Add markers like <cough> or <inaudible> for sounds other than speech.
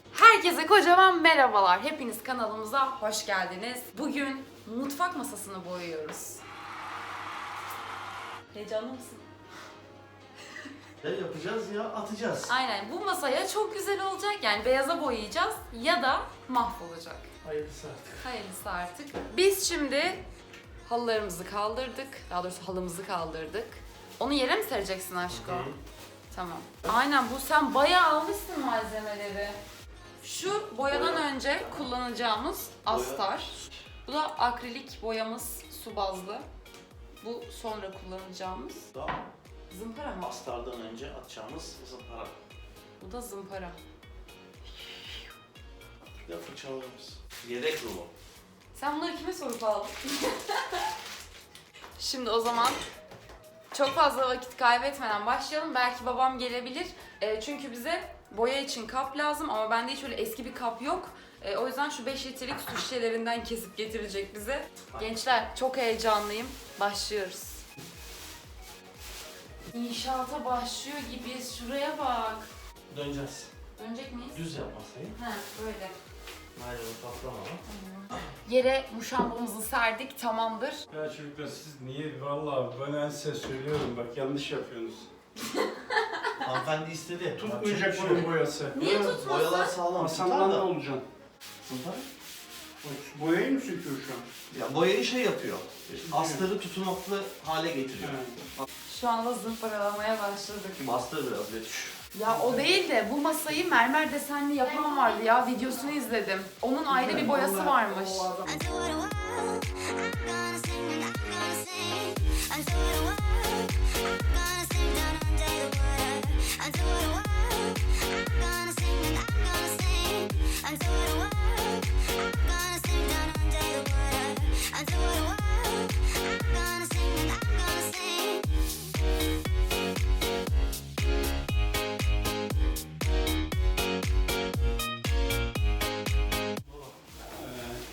Herkese kocaman merhabalar. Hepiniz kanalımıza hoş geldiniz. Bugün mutfak masasını boyuyoruz. Heyecanlı mısın? Ne yapacağız ya? Atacağız. Aynen bu masaya çok güzel olacak. Yani beyaza boyayacağız ya da mahvolacak. Hayırlısı artık. Hayırlısı artık. Biz şimdi halılarımızı kaldırdık. Daha doğrusu halımızı kaldırdık. Onu yere mi sereceksin aşkım? Hı. Tamam. Aynen bu sen bayağı almışsın malzemeleri. Şu boyadan Boya. önce kullanacağımız astar. Bu da akrilik boyamız su bazlı. Bu sonra kullanacağımız Daha zımpara mı? astardan önce atacağımız zımpara. Bu da zımpara. Bir de fırçalarımız. Yedek rulo. Sen bunları kime sorup aldın? <laughs> Şimdi o zaman çok fazla vakit kaybetmeden başlayalım. Belki babam gelebilir. E, çünkü bize boya için kap lazım ama bende hiç öyle eski bir kap yok. E, o yüzden şu 5 litrelik su şişelerinden kesip getirecek bize. Gençler çok heyecanlıyım. Başlıyoruz. İnşaata başlıyor gibiyiz. Şuraya bak. Döneceğiz. Dönecek miyiz? Düz yap masayı. Ha böyle. Naylonu patlamadan. Yere muşambamızı serdik. Tamamdır. Ya çocuklar siz niye vallahi ben en size söylüyorum bak yanlış yapıyorsunuz. <laughs> Hanımefendi istedi. Tutmayacak Yapacak bir şey bunun yok. boyası. Niye tutmasın? Boyalar sağlam. Masandan Tutar da olacaksın. Tutar. Bak, Boyayı mı söküyor şu an? Ya boyayı şey yapıyor. Astarı tutunaklı hale getiriyor. Şu anda zımparalamaya başladık. Bastır biraz Betüş. Ya o değil de bu masayı mermer desenli yapan vardı ya videosunu izledim. Onun ayrı bir boyası varmış.